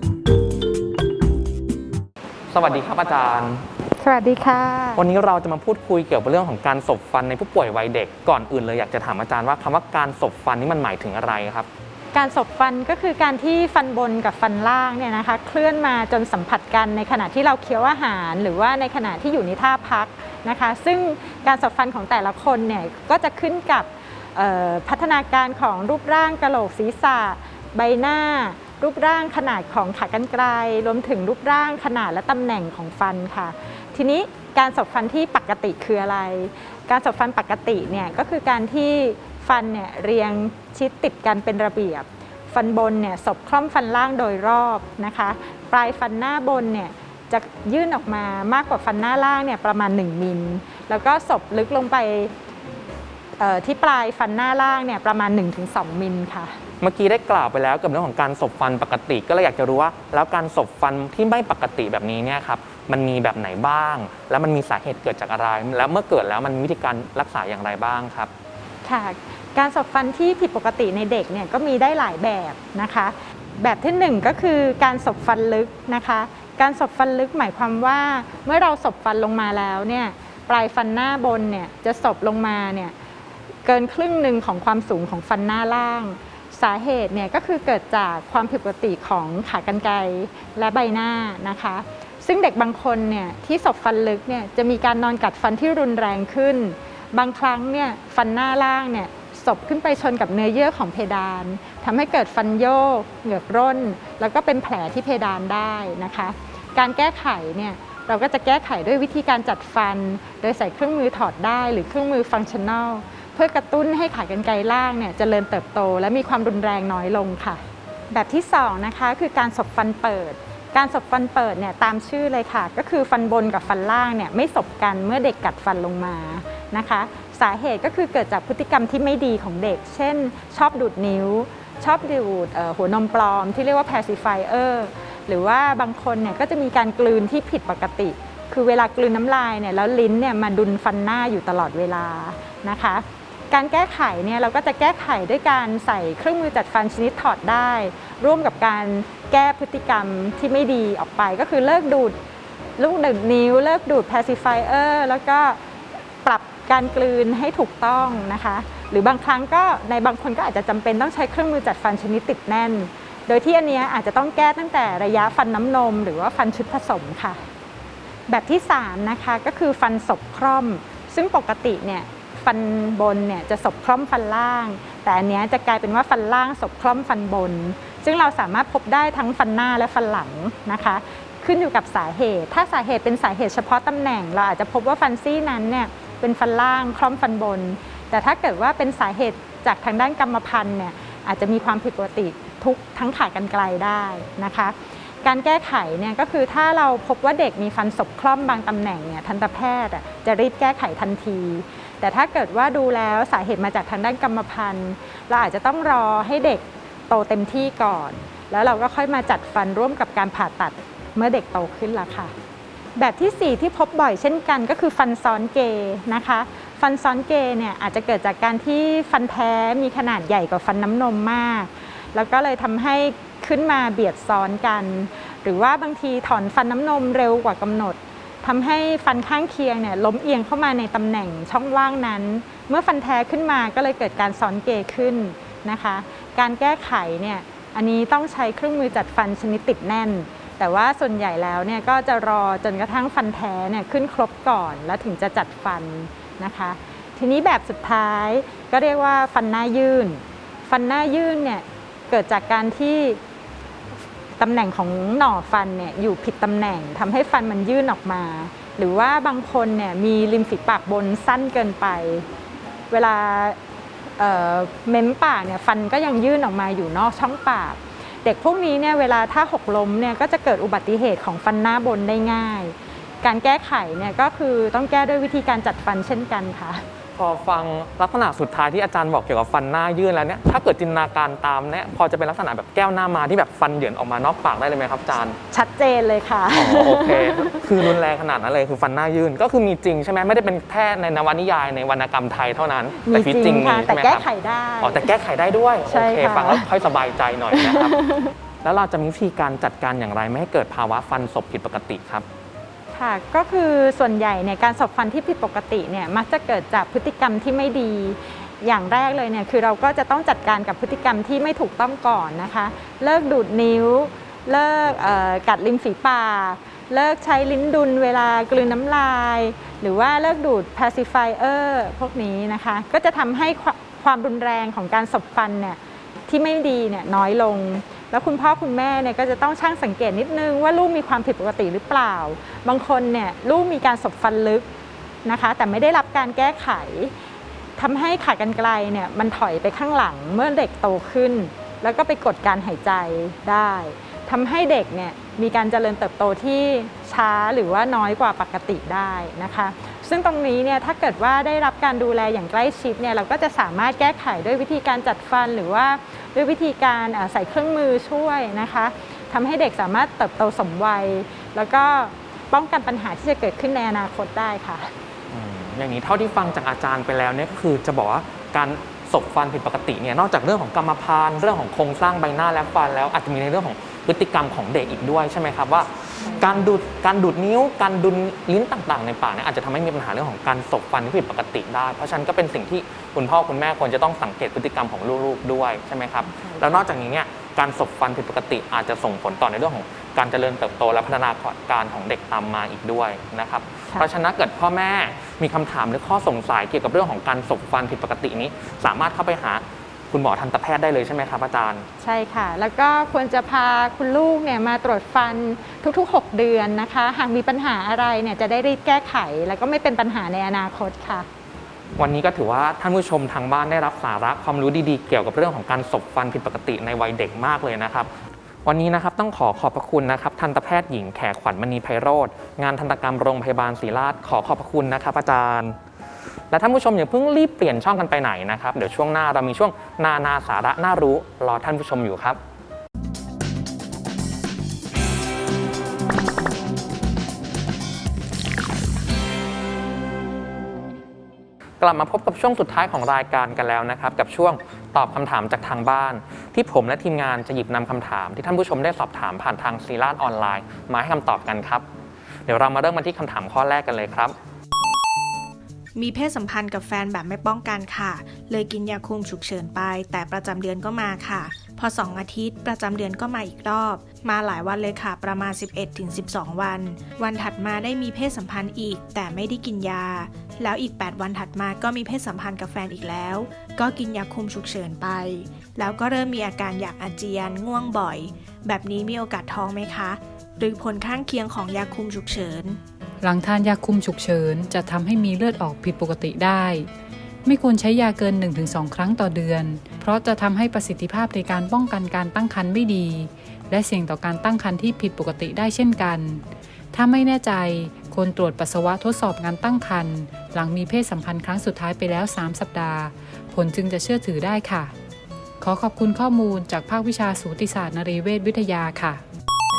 สวัสดีครับอาจารย์ สวัสดีค่ะ วันนี้เราจะมาพูดคุยเกี่ยวกับเรื่องของการสบฟันในผู้ป่วยวัยเด็ก ก่อนอื่นเลยอยากจะถามอาจารย์ว่าคำว่าการสบฟันนี่มันหมายถึงอะไรครับ การสบฟันก็คือการที่ฟันบนกับฟันล่างเนี่ยนะคะเคลื่อนมาจนสัมผัสกันในขณะที่เราเคี้ยวอาหาร หรือว่าในขณะที่อยู่ในท่าพักนะคะ ซึ่งการสบฟันของแต่ละคนเนี่ยก็จะขึ้นกับเอ่อพัฒนาการของรูปร่างกะโหลกศีรษะ ใบหน้า รูปร่างขนาดของขากรรไกรรวมถึงรูปร่างขนาดและตำแหน่งของฟันค่ะ ทีนี้การสบฟันที่ปกติคืออะไร การสบฟันปกติเนี่ยก็คือการที่ฟันเนี่ยเรียงชิดติดกันเป็นระเบียบ ฟันบนเนี่ยสบคล่อมฟันล่างโดยรอบนะคะ ปลายฟันหน้าบนเนี่ยจะยื่นออกมามากกว่าฟันหน้าล่างเนี่ยประมาณ 1มิล แล้วก็สบลึกลงไปที่ปลายฟันหน้าล่างเนี่ยประมาณ 1-2มิลค่ะ เมื่อกี้ได้กล่าวไปแล้วเกี่ยวกับเรื่องของการสบฟันปกติ ก็เลยอยากจะรู้ว่า แล้วการสบฟันที่ไม่ปกติแบบนี้เนี่ยครับมันมีแบบไหนบ้าง แล้วมันมีสาเหตุเกิดจากอะไร แล้วเมื่อเกิดแล้วมันมีวิธีการรักษาอย่างไรบ้างครับค่ะการสบฟันที่ผิดปกติในเด็กเนี่ยก็มีได้หลายแบบนะคะ แบบที่หนึ่งก็คือการสบฟันลึกนะคะ การสบฟันลึกหมายความว่า เมื่อเราสบฟันลงมาแล้วเนี่ยปลายฟันหน้าบนเนี่ยจะสบลงมาเนี่ยเกินครึ่งหนึ่งของความสูงของฟันหน้าล่าง สาเหตุเนี่ยก็คือเกิดจากความผิดปกติของขากรรไกรและใบหน้านะคะ ซึ่งเด็กบางคนเนี่ยที่สบฟันลึกเนี่ยจะมีการนอนกัดฟันที่รุนแรงขึ้น บางครั้งเนี่ยฟันหน้าล่างเนี่ยศพขึ้นไปชนกับเนื้อเยื่อของเพดานทำให้เกิดฟันโยก เหงือกร่น แล้วก็เป็นแผลที่เพดานได้นะคะ การแก้ไขเนี่ยเราก็จะแก้ไขด้วยวิธีการจัดฟัน โดยใส่เครื่องมือถอดได้หรือเครื่องมือฟังชั่นแนล เพื่อกระตุ้นให้ขากรรไกรล่างเนี่ยเจริญเติบโต และมีความรุนแรงน้อยลงค่ะ แบบที่สองนะคะคือการสบฟันเปิด การสบฟันเปิดเนี่ยตามชื่อเลยค่ะ ก็คือฟันบนกับฟันล่างเนี่ยไม่สบกันเมื่อเด็กกัดฟันลงมานะคะ สาเหตุก็คือเกิดจากพฤติกรรมที่ไม่ดีของเด็ก เช่น ชอบดูดนิ้ว ชอบดูดหัวนมปลอม ที่เรียกว่า pacifier หรือว่าบางคนเนี่ยก็จะมีการกลืนที่ผิดปกติ คือเวลากลืนน้ำลายเนี่ยแล้วลิ้นเนี่ยมาดุลฟันหน้าอยู่ตลอดเวลานะคะ การแก้ไขเนี่ยเราก็จะแก้ไขด้วยการใส่เครื่องมือจัดฟันชนิดถอดได้ ร่วมกับการแก้พฤติกรรมที่ไม่ดีออกไป ก็คือเลิกดูดลูกดึงนิ้ว เลิกดูด pacifier แล้วก็ปรับการกลืนให้ถูกต้องนะคะ หรือบางครั้งก็ในบางคนก็อาจจะจำเป็นต้องใช้เครื่องมือจัดฟันชนิดติดแน่น โดยที่อันเนี้ยอาจจะต้องแก้ตั้งแต่ระยะฟันน้ำนม หรือว่าฟันชุดผสมค่ะ แบบที่3นะคะก็คือฟันศพคร่อม ซึ่งปกติเนี่ย ฟันบนเนี่ยจะศพคร่อมฟันล่าง แต่อันนี้จะกลายเป็นว่าฟันล่างศพคร่อมฟันบน ซึ่งเราสามารถพบได้ทั้งฟันหน้าและฟันหลังนะคะ ขึ้นอยู่กับสาเหตุ ถ้าสาเหตุเป็นสาเหตุเฉพาะตำแหน่ง เราอาจจะพบว่าฟันซี่นั้นเนี่ยเป็นฟันล่างคล่อมฟันบน แต่ถ้าเกิดว่าเป็นสาเหตุจากทางด้านกรรมพันธุ์เนี่ยอาจจะมีความผิดปกติทุกทั้งขากรรไกลได้นะคะ การแก้ไขเนี่ยก็คือถ้าเราพบว่าเด็กมีฟันศพคล่อมบางตำแหน่งเนี่ยทันตแพทย์อะจะรีบแก้ไขทันที แต่ถ้าเกิดว่าดูแล้วสาเหตุมาจากทางด้านกรรมพันธุ์เราอาจจะต้องรอให้เด็กโตเต็มที่ก่อน แล้วเราก็ค่อยมาจัดฟันร่วมกับการผ่าตัดเมื่อเด็กโตขึ้นละค่ะ แบบที่ 4 ที่พบบ่อยเช่นกันก็คือฟันซ้อนเกย์นะคะ ฟันซ้อนเกย์เนี่ยอาจจะเกิดจากการที่ฟันแท้มีขนาดใหญ่กว่าฟันน้ำนมมาก แล้วก็เลยทำให้ขึ้นมาเบียดซ้อนกัน หรือว่าบางทีถอนฟันน้ำนมเร็วกว่ากำหนด ทำให้ฟันข้างเคียงเนี่ยล้มเอียงเข้ามาในตำแหน่งช่องว่างนั้น เมื่อฟันแท้ขึ้นมาก็เลยเกิดการซ้อนเกย์ขึ้นนะคะ การแก้ไขเนี่ยอันนี้ต้องใช้เครื่องมือจัดฟันชนิดติดแน่น แต่ว่าส่วนใหญ่แล้วเนี่ยก็จะรอจนกระทั่งฟันแท้เนี่ยขึ้นครบก่อน แล้วถึงจะจัดฟันนะคะ ทีนี้แบบสุดท้ายก็เรียกว่าฟันหน้ายื่น ฟันหน้ายื่นเนี่ยเกิดจากการที่ ตำแหน่งของหน่อฟันเนี่ยอยู่ผิดตำแหน่งทำให้ฟันมันยื่นออกมา หรือว่าบางคนเนี่ยมีริมฝีปากบนสั้นเกินไป เวลาเเอ่อเม้มปากเนี่ยฟันก็ยังยื่นออกมาอยู่นอกช่องปาก เด็กพวกนี้เนี่ยเวลาถ้าหกล้มเนี่ยก็จะเกิดอุบัติเหตุของฟันหน้าบนได้ง่าย การแก้ไขเนี่ยก็คือต้องแก้ด้วยวิธีการจัดฟันเช่นกันค่ะ พอฟังลักษณะสุดท้ายที่อาจารย์บอกเกี่ยวกับฟันหน้ายื่นแล้วเนี่ยถ้าเกิดจินตนาการตามเนี่ยพอจะเป็นลักษณะแบบแก้วหน้ามาที่แบบฟันเหยินออกมานอกปากได้เลยไหมครับอาจารย์ชัดเจนเลยค่ะ อ๋อโอเค คือรุนแรงขนาดนั้นเลยคือฟันหน้ายื่นก็คือมีจริงใช่ไหมไม่ได้เป็นแค่ในนวนิยายในวรรณกรรมไทยเท่านั้น มีแต่ชีวิตจจริริงงมีค่ะใช่แต่ไหมแก้ครับไขได้ อ๋อแต่แก้ไขได้ด้วยใช่โอเคค่ะ ฟังแล้วค่อยสบายใจหน่อยนะครับ แล้วเราจะมีวิธีการจัดการอย่างไรไม่ให้เกิดภาวะฟันศพผิดปกติครับ ค่ะ ก็คือส่วนใหญ่เนี่ยการสบฟันที่ผิดปกติเนี่ยมักจะเกิดจากพฤติกรรมที่ไม่ดี อย่างแรกเลยเนี่ยคือเราก็จะต้องจัดการกับพฤติกรรมที่ไม่ถูกต้องก่อนนะคะ เลิกดูดนิ้ว เลิกกัดริมฝีปากเลิกใช้ลิ้นดุลเวลากลืนน้ำลาย หรือว่าเลิกดูด pacifier พวกนี้นะคะ ก็จะทำให้ความรุนแรงของการสบฟันเนี่ยที่ไม่ดีเนี่ยน้อยลง แล้วคุณพ่อคุณแม่เนี่ยก็จะต้องช่างสังเกตนิดนึงว่าลูกมีความผิดปกติหรือเปล่า บางคนเนี่ยลูกมีการสบฟันลึกนะคะ แต่ไม่ได้รับการแก้ไขทำให้ขากรรไกรเนี่ยมันถอยไปข้างหลังเมื่อเด็กโตขึ้น แล้วก็ไปกดการหายใจได้ทำให้เด็กเนี่ยมีการเจริญเติบโตที่ช้าหรือว่าน้อยกว่าปกติได้นะคะ ซึ่งตรงนี้เนี่ยถ้าเกิดว่าได้รับการดูแลอย่างใกล้ชิดเนี่ยเราก็จะสามารถแก้ไขด้วยวิธีการจัดฟัน หรือว่าด้วยวิธีการใส่เครื่องมือช่วยนะคะทำให้เด็กสามารถเติบโตสมวัย แล้วก็ป้องกันปัญหาที่จะเกิดขึ้นในอนาคตได้ค่ะอืมอย่างนี้เท่าที่ฟังจากอาจารย์ไปแล้วเนี่ยก็คือจะบอกว่าการศพฟันผิดปกติเนี่ยนอกจากเรื่องของกรรมพันธุ์เรื่องของโครงสร้างใบหน้าและฟันแล้วอาจจะมีในเรื่องของพฤติกรรมของเด็กอีกด้วยใช่ไหมครับว่า การดูดการดูดนิ้ว การดุลลิ้นต่างๆ ในปากเนี่ยอาจจะทำให้มีปัญหาเรื่องของการศพฟันที่ผิดปกติได้ เพราะฉะนั้นก็เป็นสิ่งที่คุณพ่อคุณแม่ควรจะต้องสังเกตพฤติกรรมของลูกๆด้วยใช่ไหมครับแล้วนอกจากนี้เนี่ยการศพฟันผิดปกติอาจจะส่งผลต่อในเรื่องของการเจริญเติบโตและพัฒนาการของเด็กตามมาอีกด้วยนะครับค่ะเพราะฉะนั้นเกิดพ่อแม่มีคำถามหรือข้อสงสัยเกี่ยวกับเรื่องของการศพฟันผิดปกตินี้ สามารถเข้าไปหา คุณหมอทันตแพทย์ได้เลยใช่ไหมครับอาจารย์ ใช่ค่ะ แล้วก็ควรจะพาคุณลูกเนี่ยมาตรวจฟันทุกๆ 6 เดือนนะคะ หากมีปัญหาอะไรเนี่ยจะได้รีบแก้ไข แล้วก็ไม่เป็นปัญหาในอนาคตค่ะ วันนี้ก็ถือว่าท่านผู้ชมทางบ้านได้รับสาระความรู้ดีๆ เกี่ยวกับเรื่องของการศพฟันผิดปกติในวัยเด็กมากเลยนะครับ วันนี้นะครับต้องขอขอบพระคุณนะครับทันตแพทย์หญิงแขกขวัญมณีไพโรธงานทันตกรรมโรงพยาบาลศรีราชขอขอบพระคุณนะครับอาจารย์ และท่านผู้ชมอย่าเพิ่งรีบเปลี่ยนช่องกันไปไหนนะครับเดี๋ยวช่วงหน้าเรามีช่วงนานาสาระน่ารู้รอท่านผู้ชมอยู่ครับกลับมาพบกับช่วงสุดท้ายของรายการกันแล้วนะครับ กับช่วงตอบคำถามจากทางบ้าน ที่ผมและทีมงานจะหยิบนำคำถาม ที่ท่านผู้ชมได้สอบถามผ่านทางซีราชออนไลน์ มาให้คำตอบกันครับ เดี๋ยวเรามาเริ่มกันที่คำถามข้อแรกกันเลยครับ มีเพศสัมพันธ์กับแฟนแบบไม่ป้องกันค่ะ เลยกินยาคุมฉุกเฉินไป แต่ประจำเดือนก็มาค่ะ พอ 2 อาทิตย์ ประจำเดือนก็มาอีกรอบ มาหลายวันเลยค่ะ ประมาณ 11-12 วัน วันถัดมาได้มีเพศสัมพันธ์อีก แต่ไม่ได้กินยา แล้วอีก 8 วันถัดมาก็มีเพศสัมพันธ์กับแฟนอีกแล้ว ก็กินยาคุมฉุกเฉินไป แล้วก็เริ่มมีอาการอยากอาเจียน ง่วงบ่อย แบบนี้มีโอกาสท้องไหมคะ หรือผลข้างเคียงของยาคุมฉุกเฉิน หลังทานยาคุมฉุกเฉินจะทำให้มีเลือดออกผิดปกติได้ ไม่ควรใช้ยาเกิน 1-2 ครั้งต่อเดือน เพราะจะทำให้ประสิทธิภาพในการป้องกันการตั้งครรภ์ไม่ดี และเสี่ยงต่อการตั้งครรภ์ที่ผิดปกติได้เช่นกัน ถ้าไม่แน่ใจควรตรวจปัสสาวะทดสอบการตั้งครรภ์หลังมีเพศสัมพันธ์ครั้งสุดท้ายไปแล้ว 3 สัปดาห์ ผลจึงจะเชื่อถือได้ค่ะ ขอขอบคุณข้อมูลจากภาควิชาสูติศาสตร์นรีเวชวิทยาค่ะ